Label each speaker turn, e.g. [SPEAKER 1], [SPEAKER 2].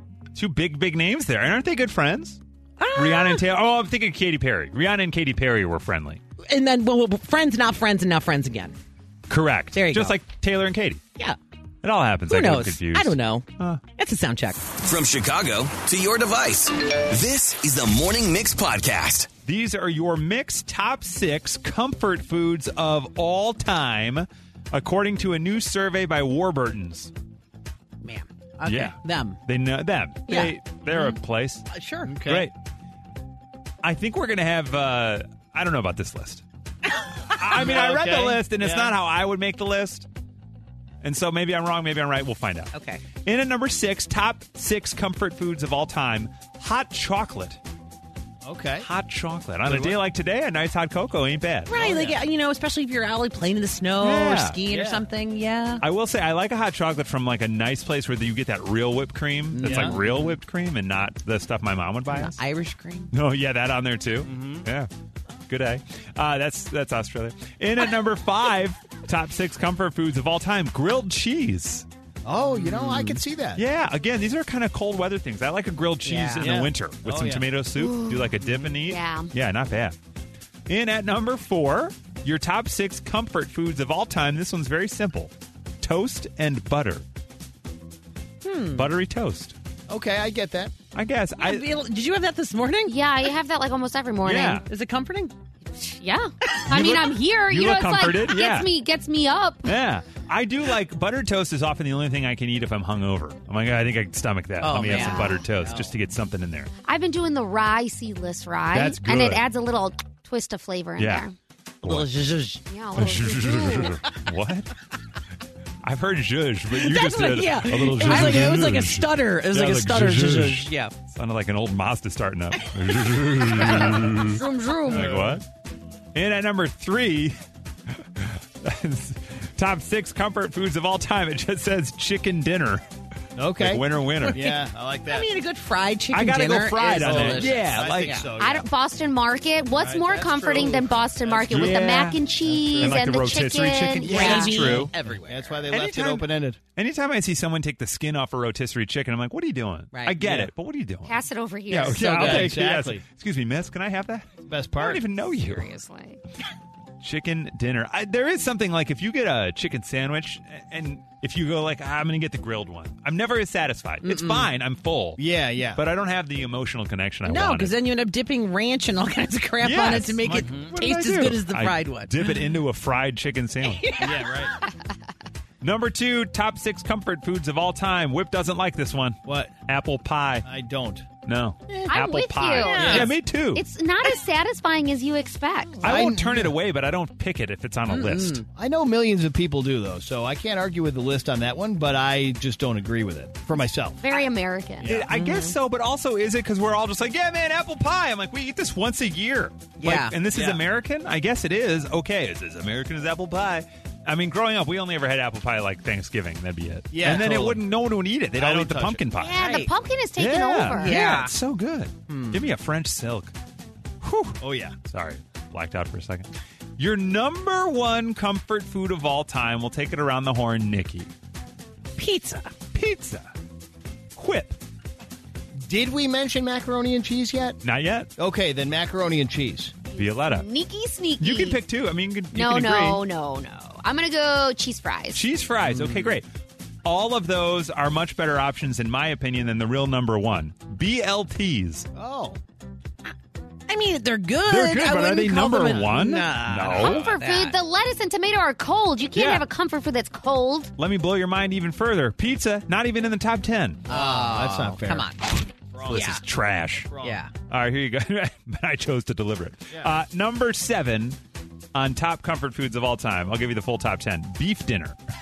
[SPEAKER 1] Two big big names there, and aren't they good friends?
[SPEAKER 2] Ah.
[SPEAKER 1] Rihanna and Taylor. Oh, I'm thinking Katy Perry. Rihanna and Katy Perry were friendly.
[SPEAKER 2] And then well, well, friends, not friends, and now friends again.
[SPEAKER 1] Correct.
[SPEAKER 2] There you
[SPEAKER 1] Just
[SPEAKER 2] go.
[SPEAKER 1] like Taylor and Katy.
[SPEAKER 2] Yeah.
[SPEAKER 1] It all happens.
[SPEAKER 2] Who
[SPEAKER 1] I
[SPEAKER 2] knows?
[SPEAKER 1] Get confused.
[SPEAKER 2] I don't know. That's a sound check.
[SPEAKER 3] From Chicago to your device, this is the Morning Mix Podcast.
[SPEAKER 1] These are your mixed top six comfort foods of all time, according to a new survey by Warburtons.
[SPEAKER 2] Man. Okay.
[SPEAKER 1] Yeah.
[SPEAKER 2] Them.
[SPEAKER 1] They know them.
[SPEAKER 2] Yeah.
[SPEAKER 1] They, they're a place.
[SPEAKER 2] Uh, sure.
[SPEAKER 1] Great. I think we're going to have, uh, I don't know about this list. I mean, I read
[SPEAKER 4] Okay.
[SPEAKER 1] the list, and it's
[SPEAKER 4] Yeah.
[SPEAKER 1] not how I would make the list. And so maybe I'm wrong, maybe I'm right. We'll find out.
[SPEAKER 2] Okay.
[SPEAKER 1] In at number six, top six comfort foods of all time hot chocolate.
[SPEAKER 4] Okay.
[SPEAKER 1] Hot chocolate. On a day like today, a nice hot cocoa ain't bad.
[SPEAKER 2] Right, like you know, especially if you're out like playing in the snow or
[SPEAKER 1] Oh, Yeah.
[SPEAKER 2] skiing or
[SPEAKER 1] Yeah.
[SPEAKER 2] something. Yeah.
[SPEAKER 1] I will say I like a hot chocolate from like a nice place where you get that real whipped cream. That's
[SPEAKER 2] Yeah.
[SPEAKER 1] like real whipped cream and not the stuff my mom would buy us.
[SPEAKER 2] Irish cream.
[SPEAKER 1] Oh yeah, that on there too. Yeah, good day. Uh, that's that's Australia. In at number five, top six comfort foods of all time: grilled cheese.
[SPEAKER 4] Oh, you know, I can see that.
[SPEAKER 1] Yeah, again, these are kind of cold weather things. I like a grilled cheese
[SPEAKER 4] Yeah.
[SPEAKER 1] in
[SPEAKER 4] Yeah.
[SPEAKER 1] the winter with
[SPEAKER 4] Oh,
[SPEAKER 1] some
[SPEAKER 4] yeah.
[SPEAKER 1] tomato soup. Do like a dip and eat.
[SPEAKER 5] Yeah.
[SPEAKER 1] yeah, not bad. In at number four, your top six comfort foods of all time. This one's very simple: toast and butter. Buttery toast.
[SPEAKER 4] Okay, I get that.
[SPEAKER 1] Mm-hmm. I guess
[SPEAKER 2] I,
[SPEAKER 1] I.
[SPEAKER 2] did you have that this morning?
[SPEAKER 5] Yeah, I have that like almost every morning.
[SPEAKER 1] Yeah.
[SPEAKER 2] Is it comforting?
[SPEAKER 5] Yeah. I
[SPEAKER 1] You
[SPEAKER 5] mean,
[SPEAKER 1] look-
[SPEAKER 5] I'm here.
[SPEAKER 1] you
[SPEAKER 5] You, know,
[SPEAKER 1] look
[SPEAKER 5] it's
[SPEAKER 1] comforted,
[SPEAKER 5] like
[SPEAKER 1] yeah.
[SPEAKER 5] gets me gets me up.
[SPEAKER 1] Yeah, I do like buttered toast. Is often the only thing I can eat if I'm hungover. I'm like, I think I can stomach that.
[SPEAKER 2] Oh,
[SPEAKER 1] Let me have
[SPEAKER 2] man.
[SPEAKER 1] some buttered toast just to get something in there.
[SPEAKER 5] I've been doing the rye seedless rye,
[SPEAKER 1] That's
[SPEAKER 5] and it
[SPEAKER 1] good.
[SPEAKER 5] adds a little twist of flavor in
[SPEAKER 1] Yeah.
[SPEAKER 5] there.
[SPEAKER 2] A little zzzz.
[SPEAKER 5] Yeah, a little-
[SPEAKER 1] what? I've heard zhuzh, but you
[SPEAKER 2] That's
[SPEAKER 1] just
[SPEAKER 2] what,
[SPEAKER 1] did
[SPEAKER 2] yeah.
[SPEAKER 1] a little
[SPEAKER 2] it, was like, it was like a
[SPEAKER 1] zhuzh.
[SPEAKER 2] stutter. It was
[SPEAKER 1] Yeah,
[SPEAKER 2] like a
[SPEAKER 1] like
[SPEAKER 2] stutter.
[SPEAKER 1] zzzz.
[SPEAKER 2] zzzz. Yeah.
[SPEAKER 1] Sounded like an old Mazda starting up.
[SPEAKER 5] Vroom, vroom.
[SPEAKER 1] like what? And at number three, top six comfort foods of all time. It just says chicken dinner.
[SPEAKER 4] Okay.
[SPEAKER 1] Like winner, winner.
[SPEAKER 4] Yeah, I like that.
[SPEAKER 2] I mean, a good fried chicken
[SPEAKER 1] I gotta
[SPEAKER 2] dinner
[SPEAKER 1] go fried
[SPEAKER 2] is
[SPEAKER 1] on
[SPEAKER 2] delicious.
[SPEAKER 1] it. Yeah,
[SPEAKER 4] I
[SPEAKER 1] like
[SPEAKER 4] think so.
[SPEAKER 5] I don't, Boston Market. What's
[SPEAKER 4] Right,
[SPEAKER 5] more
[SPEAKER 4] that's
[SPEAKER 5] comforting
[SPEAKER 4] true.
[SPEAKER 5] than Boston Market with the
[SPEAKER 1] true.
[SPEAKER 5] mac and cheese and,
[SPEAKER 1] And, like, the
[SPEAKER 5] the,
[SPEAKER 1] rotisserie chicken. Yeah, that's
[SPEAKER 2] Gravy
[SPEAKER 1] true.
[SPEAKER 2] Everywhere.
[SPEAKER 4] That's why they left it
[SPEAKER 1] Anytime-
[SPEAKER 4] open ended.
[SPEAKER 1] Anytime I see someone take the skin off a rotisserie chicken, I'm like, what are you doing?
[SPEAKER 2] Right.
[SPEAKER 1] I get
[SPEAKER 4] Yeah.
[SPEAKER 1] it, but what are you doing?
[SPEAKER 5] Pass it over here.
[SPEAKER 1] Yeah,
[SPEAKER 4] So
[SPEAKER 1] yeah, I'll
[SPEAKER 4] good.
[SPEAKER 1] take it, yes.
[SPEAKER 4] Exactly.
[SPEAKER 1] Excuse me, miss, can I have that?
[SPEAKER 4] Best
[SPEAKER 1] I
[SPEAKER 4] part.
[SPEAKER 1] don't even know you.
[SPEAKER 5] Seriously.
[SPEAKER 1] Chicken dinner. I, there is something like if you get a chicken sandwich a- and if you go like, "Ah, I'm going to get the grilled one. I'm never as satisfied. It's fine. I'm full.
[SPEAKER 4] Yeah, yeah.
[SPEAKER 1] But I don't have the emotional connection I
[SPEAKER 2] No,
[SPEAKER 1] wanted.
[SPEAKER 2] because then you end up dipping ranch and all kinds of crap on it
[SPEAKER 1] Yes.
[SPEAKER 2] to make
[SPEAKER 1] Like,
[SPEAKER 2] it
[SPEAKER 1] what did
[SPEAKER 2] taste
[SPEAKER 1] I
[SPEAKER 2] as
[SPEAKER 1] do?
[SPEAKER 2] good as the
[SPEAKER 1] I
[SPEAKER 2] fried one.
[SPEAKER 1] Dip it into a fried chicken sandwich.
[SPEAKER 4] yeah, right.
[SPEAKER 1] Number two, top six comfort foods of all time. Whip doesn't like this one.
[SPEAKER 4] What?
[SPEAKER 1] Apple pie.
[SPEAKER 4] I don't.
[SPEAKER 1] No. Apple
[SPEAKER 5] with
[SPEAKER 1] pie.
[SPEAKER 5] you.
[SPEAKER 1] Yeah.
[SPEAKER 5] Yeah.
[SPEAKER 1] me too.
[SPEAKER 5] It's not as satisfying as you expect.
[SPEAKER 1] I won't turn it away, but I don't pick it if it's on a list.
[SPEAKER 4] I know millions of people do, though, so I can't argue with the list on that one, but I just don't agree with it for myself.
[SPEAKER 5] Very American.
[SPEAKER 1] It- I guess so, but also is it because we're all just like, yeah, man, apple pie. I'm like, we eat this once a year. Like,
[SPEAKER 2] Yeah.
[SPEAKER 1] and this is
[SPEAKER 4] Yeah.
[SPEAKER 1] American? I guess it is. Okay, it's as American as apple pie. I mean, growing up, we only ever had apple pie like Thanksgiving. That'd be it.
[SPEAKER 4] Yeah,
[SPEAKER 1] And then it
[SPEAKER 4] totally.
[SPEAKER 1] wouldn't, no one would eat it. They'd
[SPEAKER 4] I
[SPEAKER 1] all
[SPEAKER 4] don't
[SPEAKER 1] eat the
[SPEAKER 4] touch
[SPEAKER 1] pumpkin
[SPEAKER 4] it.
[SPEAKER 1] pie.
[SPEAKER 5] Yeah, the pumpkin is taken
[SPEAKER 1] yeah.
[SPEAKER 5] over.
[SPEAKER 1] Yeah. Hmm.
[SPEAKER 2] Yeah.
[SPEAKER 1] it's so good. Give me a French silk. Whew.
[SPEAKER 4] Oh, yeah.
[SPEAKER 1] Sorry, blacked out for a second. Your number one comfort food of all time. We'll take it around the horn, Nikki.
[SPEAKER 2] Pizza.
[SPEAKER 1] Pizza. Quip.
[SPEAKER 4] Did we mention macaroni and cheese yet?
[SPEAKER 1] Not yet.
[SPEAKER 4] Okay, then macaroni and cheese.
[SPEAKER 1] Violetta.
[SPEAKER 5] Sneaky, sneaky.
[SPEAKER 1] You can pick two. I mean, you can, you
[SPEAKER 5] No,
[SPEAKER 1] can agree.
[SPEAKER 5] no, no, no. I'm going to go cheese fries.
[SPEAKER 1] Cheese fries. Okay, great. All of those are much better options, in my opinion, than the real number one. BLTs.
[SPEAKER 4] Oh.
[SPEAKER 2] I mean, they're good.
[SPEAKER 1] They're good,
[SPEAKER 2] I
[SPEAKER 1] but are
[SPEAKER 2] wouldn't
[SPEAKER 1] they
[SPEAKER 2] call
[SPEAKER 1] number
[SPEAKER 2] them a-
[SPEAKER 1] one?
[SPEAKER 2] Nah.
[SPEAKER 1] No.
[SPEAKER 5] Comfort
[SPEAKER 2] that.
[SPEAKER 5] food, the lettuce and tomato are cold. You can't
[SPEAKER 1] Yeah.
[SPEAKER 5] have a comfort food that's cold.
[SPEAKER 1] Let me blow your mind even further. Pizza, not even in the top 10.
[SPEAKER 4] that's not fair.
[SPEAKER 2] Oh, Come on.
[SPEAKER 1] this is trash.
[SPEAKER 2] Yeah.
[SPEAKER 1] All right, here you go. but I chose to deliver it. Uh, number seven on top comfort foods of all time. I'll give you the full top 10. Beef dinner.